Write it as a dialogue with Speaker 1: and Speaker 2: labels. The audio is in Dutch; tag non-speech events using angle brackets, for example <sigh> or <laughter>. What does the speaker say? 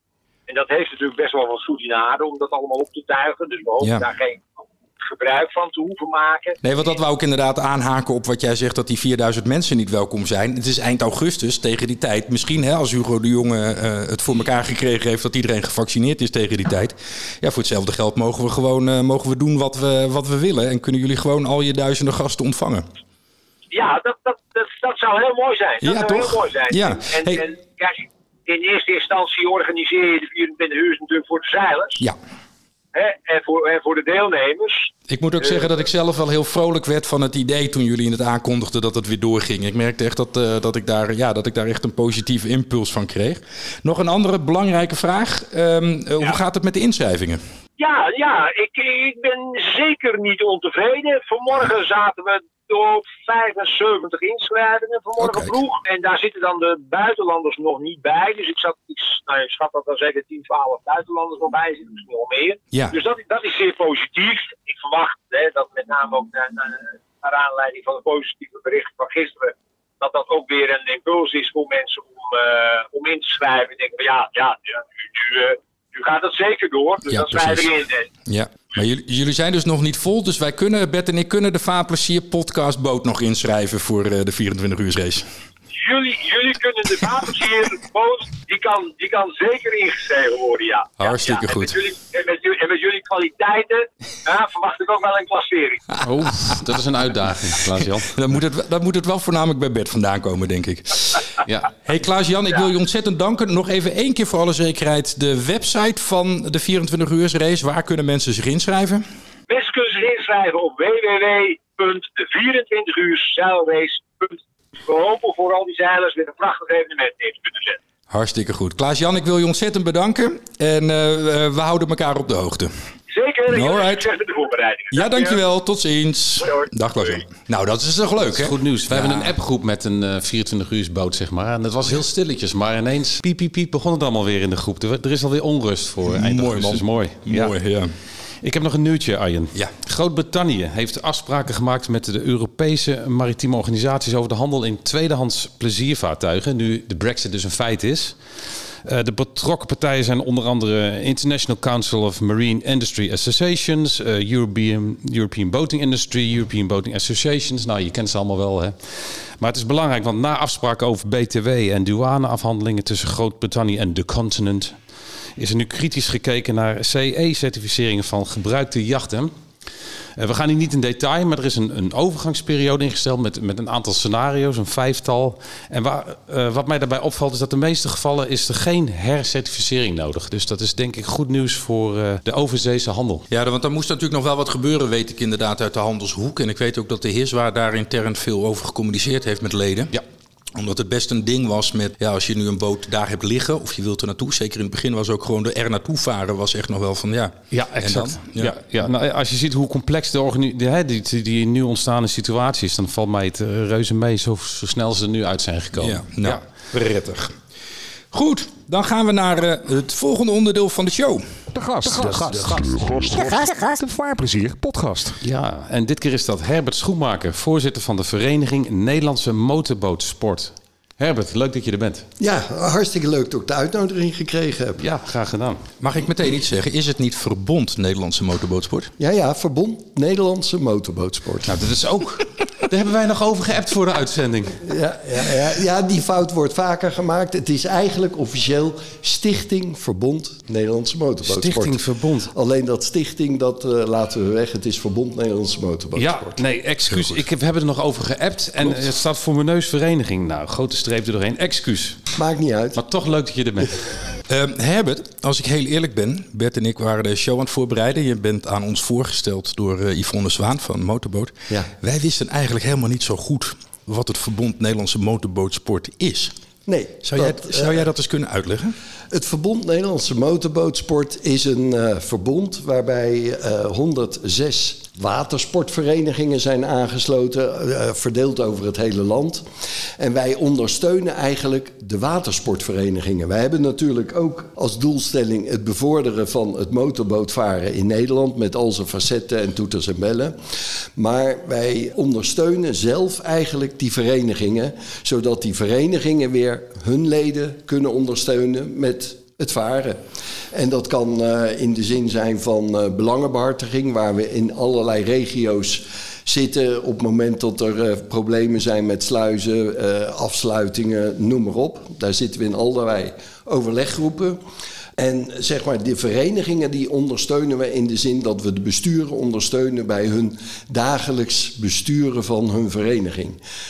Speaker 1: En dat heeft natuurlijk best wel wat goed in aarde om dat allemaal op te tuigen. Dus we hopen
Speaker 2: Ja.
Speaker 1: daar geen, gebruik van te hoeven maken.
Speaker 2: Nee, want dat wou ik inderdaad aanhaken op wat jij zegt dat die 4000 mensen niet welkom zijn. Het is eind augustus tegen die tijd. Misschien hè, als Hugo de Jonge eh, het voor elkaar gekregen heeft dat iedereen gevaccineerd is tegen die tijd. Ja, voor hetzelfde geld mogen we gewoon uh, mogen we doen wat we, wat we willen. En kunnen jullie gewoon al je duizenden gasten ontvangen.
Speaker 1: Ja, dat, dat, dat, dat zou heel mooi zijn. Dat
Speaker 2: ja,
Speaker 1: zou
Speaker 2: toch?
Speaker 1: heel mooi zijn.
Speaker 2: Ja.
Speaker 1: En,
Speaker 2: Hey.
Speaker 1: en in eerste instantie organiseer je de 24 uur natuurlijk voor de zeilers.
Speaker 2: Ja.
Speaker 1: Hè, en, voor, en voor de deelnemers.
Speaker 2: Ik moet ook zeggen dat ik zelf wel heel vrolijk werd van het idee toen jullie het aankondigden dat het weer doorging. Ik merkte echt dat, eh, dat, ik, daar, ja, dat ik daar echt een positieve impuls van kreeg. Nog een andere belangrijke vraag. Ehm, eh, Hoe gaat het met de inschrijvingen?
Speaker 1: Ja, ja ik, ik ben zeker niet ontevreden. Vanmorgen zaten we door 75 inschrijvingen vanmorgen
Speaker 2: Oh,
Speaker 1: vroeg. En daar zitten dan de buitenlanders nog niet bij. Dus ik, zat, ik, nou, ik schat dat er zeker 10, 12 buitenlanders nog bij zitten. Misschien wel meer.
Speaker 2: Ja.
Speaker 1: Dus dat, is- dat is zeer positief. Ik verwacht hè, dat met name ook naar, aanleiding van de positieve berichten van gisteren. Dat dat ook weer een impuls is voor mensen om, eh, om in te schrijven. Ik denk van ja, ja, ja nu, nu, eh, nu gaat het zeker door. Dus
Speaker 2: Ja,
Speaker 1: dan schrijf
Speaker 2: precies.
Speaker 1: in. En
Speaker 2: Ja, maar jullie, zijn dus nog niet vol. Dus wij kunnen, Bert en ik, kunnen de Vaarplezier podcastboot nog inschrijven voor eh, de 24 uur race.
Speaker 1: Jullie, jullie kunnen de wapenbeheerboot, die kan, die kan zeker ingeschreven worden, ja.
Speaker 2: Hartstikke
Speaker 1: ja. En
Speaker 2: goed.
Speaker 1: met jullie, en, met jullie, en met jullie kwaliteiten ja, verwacht ik ook wel een klassering.
Speaker 3: Oh, dat is een uitdaging, Klaas-Jan. <laughs>
Speaker 2: Dan moet, het, dan moet het wel voornamelijk bij Bert vandaan komen, denk ik.
Speaker 3: Ja.
Speaker 2: Hey Klaas-Jan, ik wil je ontzettend danken. Nog even één keer voor alle zekerheid de website van de 24 uur race. Waar kunnen mensen zich inschrijven?
Speaker 1: Mensen kunnen zich inschrijven op www.24uurszeilrace.nl. We hopen voor al die zeilers weer een prachtig evenement neer te kunnen zetten.
Speaker 2: Hartstikke goed. Klaas-Jan, ik wil je ontzettend bedanken. En eh, eh, we houden elkaar op de hoogte.
Speaker 1: Zeker, en heel veel
Speaker 2: Alright.
Speaker 1: met de voorbereidingen.
Speaker 2: Ja, dankjewel. Tot ziens.
Speaker 1: Hoi.
Speaker 2: Dag Klaas-Jan. Nou, dat is toch leuk, hè?
Speaker 3: Goed nieuws. We hebben een appgroep met een eh 24 uur boot, zeg maar. En dat was heel stilletjes, maar ineens piep, piep, piep begon het allemaal weer in de groep. Er, er is alweer onrust voor eind
Speaker 2: Mooi,
Speaker 3: augustus.
Speaker 2: man.
Speaker 3: Mooi. Ja.
Speaker 2: Mooi, ja.
Speaker 3: Ik heb nog een nieuwtje, Arjen.
Speaker 2: Ja.
Speaker 3: Groot-Brittannië heeft afspraken gemaakt met de Europese maritieme organisaties over de handel in tweedehands pleziervaartuigen. Nu de Brexit dus een feit is. Eh, de betrokken partijen zijn onder andere International Council of Marine Industry Associations, eh, European, European Boating Industry, European Boating Associations. Nou, je kent ze allemaal wel, hè. Maar het is belangrijk, want na afspraken over BTW en douaneafhandelingen tussen Groot-Brittannië en de continent, is er nu kritisch gekeken naar CE-certificeringen van gebruikte jachten. Eh, we gaan hier niet in detail, maar er is een, een overgangsperiode ingesteld met, met een aantal scenario's, een vijftal. En waar, eh, wat mij daarbij opvalt is dat in de meeste gevallen is er geen hercertificering nodig. Dus dat is denk ik goed nieuws voor eh, de overzeese handel.
Speaker 2: Ja, want er moest natuurlijk nog wel wat gebeuren, weet ik inderdaad, uit de handelshoek. En ik weet ook dat de Heerswaar daar intern veel over gecommuniceerd heeft met leden.
Speaker 3: Ja.
Speaker 2: Omdat het best een ding was met, ja, als je nu een boot daar hebt liggen of je wilt er naartoe. Zeker in het begin was ook gewoon de er naartoe varen was echt nog wel van, ja.
Speaker 3: Ja,
Speaker 2: En
Speaker 3: exact.
Speaker 2: dan?
Speaker 3: Ja. Ja, nou, als je ziet hoe complex de, organi- de, hè, die, die, die nu ontstaande situatie is, dan valt mij het eh, reuze mee zo, zo snel ze er nu uit zijn gekomen.
Speaker 2: Ja, nou, prettig. Goed, dan gaan we naar eh, het volgende onderdeel van de show.
Speaker 4: De gast. De gast. De gast. De gast. De vaarplezier podcast.
Speaker 3: Ja, en dit keer is dat Herbert Schoenmaker, voorzitter van de Vereniging Nederlandse Motorbootsport. Herbert, leuk dat je er bent.
Speaker 5: Ja, hartstikke leuk dat ik de uitnodiging gekregen heb.
Speaker 3: Ja, graag gedaan.
Speaker 2: Mag ik meteen iets zeggen? Is het niet Verbond Nederlandse Motorbootsport?
Speaker 5: Ja, ja, Verbond Nederlandse Motorbootsport.
Speaker 3: Nou, dat is ook. Daar hebben wij nog over geappt voor de uitzending.
Speaker 5: Ja, ja, ja, ja, die fout wordt vaker gemaakt. Het is eigenlijk officieel Stichting Verbond Nederlandse Motorbootsport.
Speaker 3: Stichting Verbond.
Speaker 5: Alleen dat stichting, dat eh, laten we weg. Het is Verbond Nederlandse
Speaker 3: Ja,
Speaker 5: Motorbootsport.
Speaker 3: nee, excuus. Ik heb, we hebben er nog over geappt. En het staat voor mijn neus vereniging. Nou, grote streep er doorheen. Excuus.
Speaker 5: Maakt niet uit.
Speaker 3: Maar toch leuk dat je er bent. <laughs>
Speaker 2: Ehm, Herbert, als ik heel eerlijk ben, Bert en ik waren de show aan het voorbereiden. Je bent aan ons voorgesteld door eh, Yvonne Zwaan van Motorboot.
Speaker 5: Ja.
Speaker 2: Wij wisten eigenlijk helemaal niet zo goed wat het Verbond Nederlandse Motorbootsport is.
Speaker 5: Nee,
Speaker 2: Zou, jij,
Speaker 5: dat,
Speaker 2: zou
Speaker 5: eh,
Speaker 2: jij dat eens kunnen uitleggen?
Speaker 5: Het Verbond Nederlandse Motorbootsport is een eh, verbond waarbij eh 106 watersportverenigingen zijn aangesloten, eh, verdeeld over het hele land. En wij ondersteunen eigenlijk de watersportverenigingen. Wij hebben natuurlijk ook als doelstelling het bevorderen van het motorbootvaren in Nederland met al zijn facetten en toeters en bellen. Maar wij ondersteunen zelf eigenlijk die verenigingen, zodat die verenigingen weer hun leden kunnen ondersteunen met het varen. En dat kan eh, in de zin zijn van uh, belangenbehartiging, waar we in allerlei regio's zitten op het moment dat er uh, problemen zijn met sluizen, afsluitingen, noem maar op. Daar zitten we in allerlei overleggroepen. En zeg maar, de verenigingen die ondersteunen we in de zin dat we de besturen ondersteunen bij hun dagelijks besturen van hun vereniging.